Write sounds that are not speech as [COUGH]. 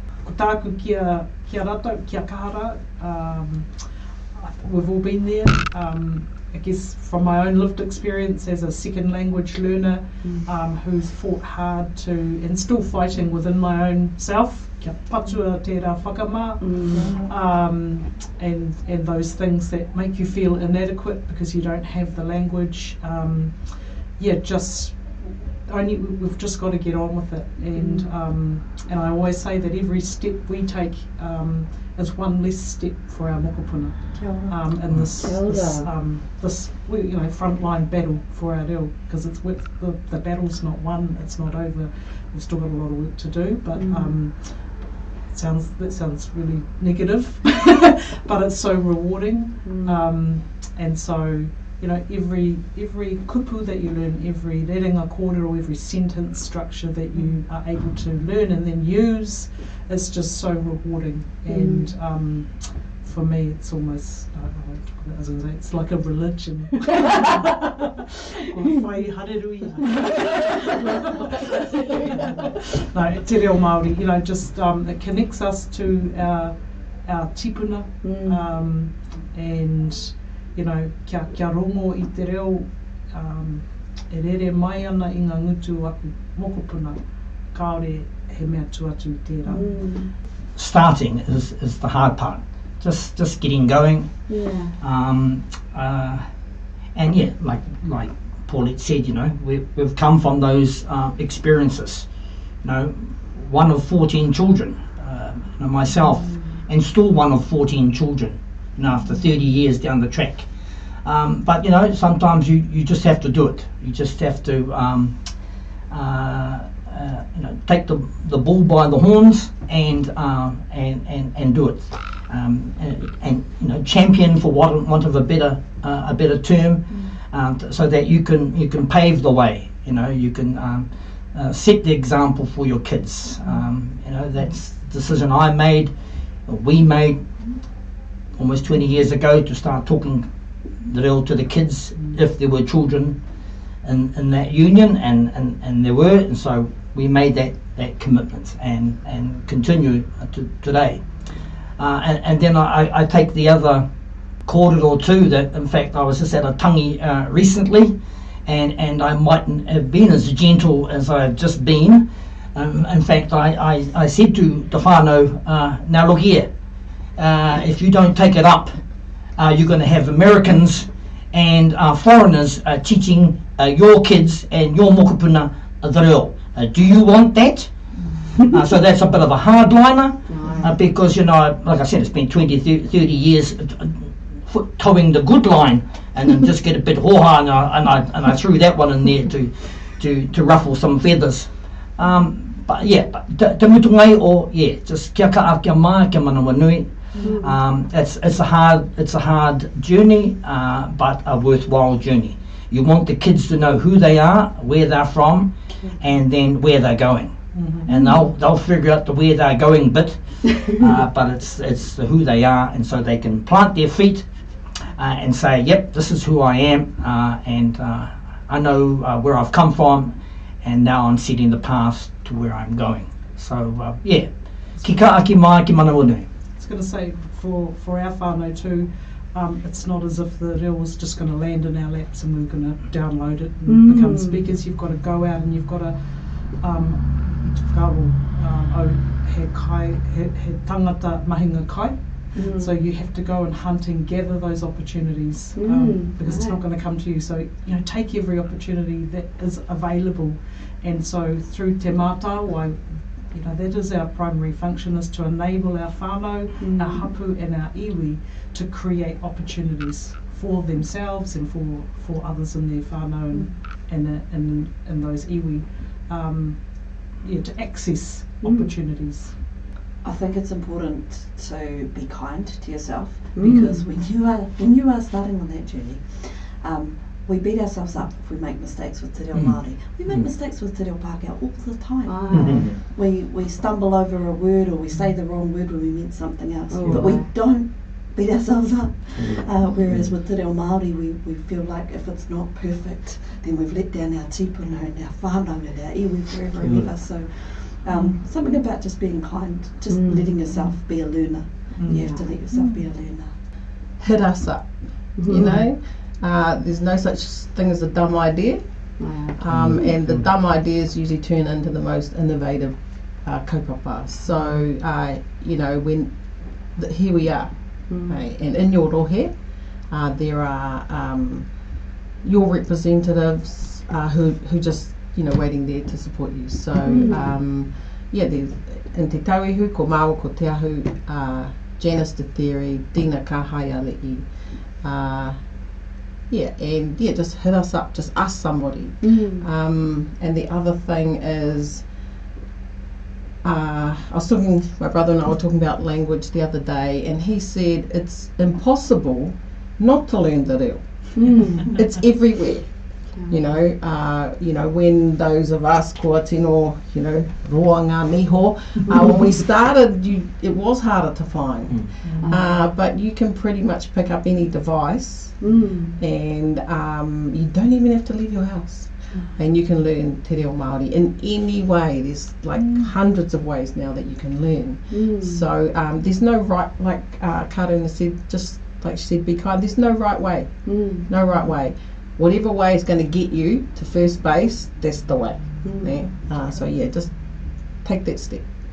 Ko tāku kia, kia rata, kia kahara, um, we've all been there. Um, I guess from my own lived experience as a second language learner um, who's fought hard to, and still fighting within my own self, kia patua tērā whakamā, Mm. um, and and those things that make you feel inadequate because you don't have the language. Um, yeah, just only we- we've just got to get on with it, and um, and I always say that every step we take um, is one less step for our mokopuna um, in this this, um, this you know frontline battle for our reo because it's with the, the battle's not won, it's not over. We've still got a lot of work to do, but. Mm. Um, sounds that sounds really negative, [LAUGHS] but it's so rewarding. Mm. Um, and so, you know, every every kupu that you learn, every rerenga or every sentence structure that you are able to learn and then use is just so rewarding. And um, for me, it's almost, uh, as I say, it's like a religion. Ko whai hareruia. no, te reo Māori, you know, just um, it connects us to our, our tipuna Mm. um, and, you know, kia, kia rongo i te reo um, e rere mai ana i ngā ngutu aku mokopuna, kaore he mea tuatu i tērā. Mm. Starting is, is the hard part. Just just getting going. Yeah. Um, uh, and yeah, like like Paulette said, you know, we, we've come from those uh, experiences. You know, one of 14 children, uh, you know, myself, and still one of 14 children, know, after 30 years down the track. Um, but, you know, sometimes you, you just have to do it. You just have to, um, uh, uh, you know, take the, the bull by the horns and, um, and, and, and do it. Um, and, and, you know, champion for want, want of a better, uh, a better term, um, t- so that you can, you can pave the way, you know, you can um, uh, set the example for your kids. Um, you know, that's the decision I made, we made almost 20 years ago to start talking the real to the kids if there were children in, in that union and, and, and there were and so we made that, that commitment and, and continue to today. Uh, and, and then I, I take the other kōrero too that in fact I was just at a tangi uh, recently and, and I mightn't have been as gentle as I've just been. Um, in fact, I, I, I said to whānau, uh, now look here, uh, if you don't take it up, uh, you're going to have Americans and uh, foreigners uh, teaching uh, your kids and your mokopuna the reo. Uh, do you want that? [LAUGHS] uh, so that's a bit of a hardliner uh, because, you know, like I said, it's been 20, 30 30 years towing the good line and then just get a bit hoha and I, and I, and I threw that one in there to, to, to ruffle some feathers. Um, but yeah, but te, te mutu ngai o, yeah, just kia ka a kia mai, kia manawa nui. Um, it's, it's a hard it's a hard journey, uh, but a worthwhile journey. You want the kids to know who they are, where they're from, and then where they're going. And they'll they'll figure out the where they're going bit, [LAUGHS] uh, but it's it's the who they are, and so they can plant their feet uh, and say, "Yep, this is who I am, uh, and uh, I know uh, where I've come from, and now I'm setting the path to where I'm going." So uh, yeah, ki mai ki mana nui. I was going to say for for our whānau too, um, it's not as if the reel was just going to land in our laps and we're going to download it and Mm. become speakers. You've got to go out and you've got to um, i te whakaaro, um, o he kai, he, he tangata mahinga kai. Mm. So you have to go and hunt and gather those opportunities um, Mm, because it's not going to come to you. So you know, take every opportunity that is available. And so through Te Mātāwai, I, you know, that is our primary function is to enable our whānau, Mm. our hapu and our iwi to create opportunities for themselves and for, for others in their whānau and, and, uh, and, and those iwi. Um, yeah, to access Mm. opportunities. I think it's important to be kind to yourself Mm. because when you are when you are starting on that journey, um, we beat ourselves up if we make mistakes with Te Reo Mm. Māori. We make Mm. mistakes with Te Reo Pākehā all the time. Aye. [LAUGHS] We we stumble over a word or we say the wrong word when we meant something else, Oh, but we don't beat ourselves up. Uh, whereas with Te Reo Māori, we, we feel like if it's not perfect, then we've let down our tipuna and our whānau and our iwi forever and Mm. ever. So um, something about just being kind, just Mm. letting yourself be a learner. Mm. You have to let yourself be a learner. Hit us up, you know. Uh, there's no such thing as a dumb idea, Aye. um, Mm. and the dumb ideas usually turn into the most innovative uh, kaupapa. So, uh, you know, when th- here we are, Mm. Right, and in your rohe, uh, there are um, your representatives uh, who who just you know waiting there to support you. So Mm. um, yeah, there's in te tauihu ko Māua ko te ahu, uh, Janice de Theory, Dina Kahaialii. Uh, yeah, and yeah, just hit us up, just ask somebody. Mm. Um, and the other thing is, uh, I was talking, my brother and I were talking about language the other day, and he said it's impossible not to learn the reo. Mm. It's everywhere. You know, uh, you know, when those of us kua tino, you know, roa ngā miho, uh, when we started, you, it was harder to find. Uh, but you can pretty much pick up any device Mm. and um, you don't even have to leave your house. And you can learn te reo Māori in any way. There's like hundreds of ways now that you can learn. Mm. So um, there's no right, like uh, Karuna said, just like she said, be kind. There's no right way. Mm. No right way. Whatever way is going to get you to first base, that's the way. Mm. Yeah. Uh, so yeah, just take that step.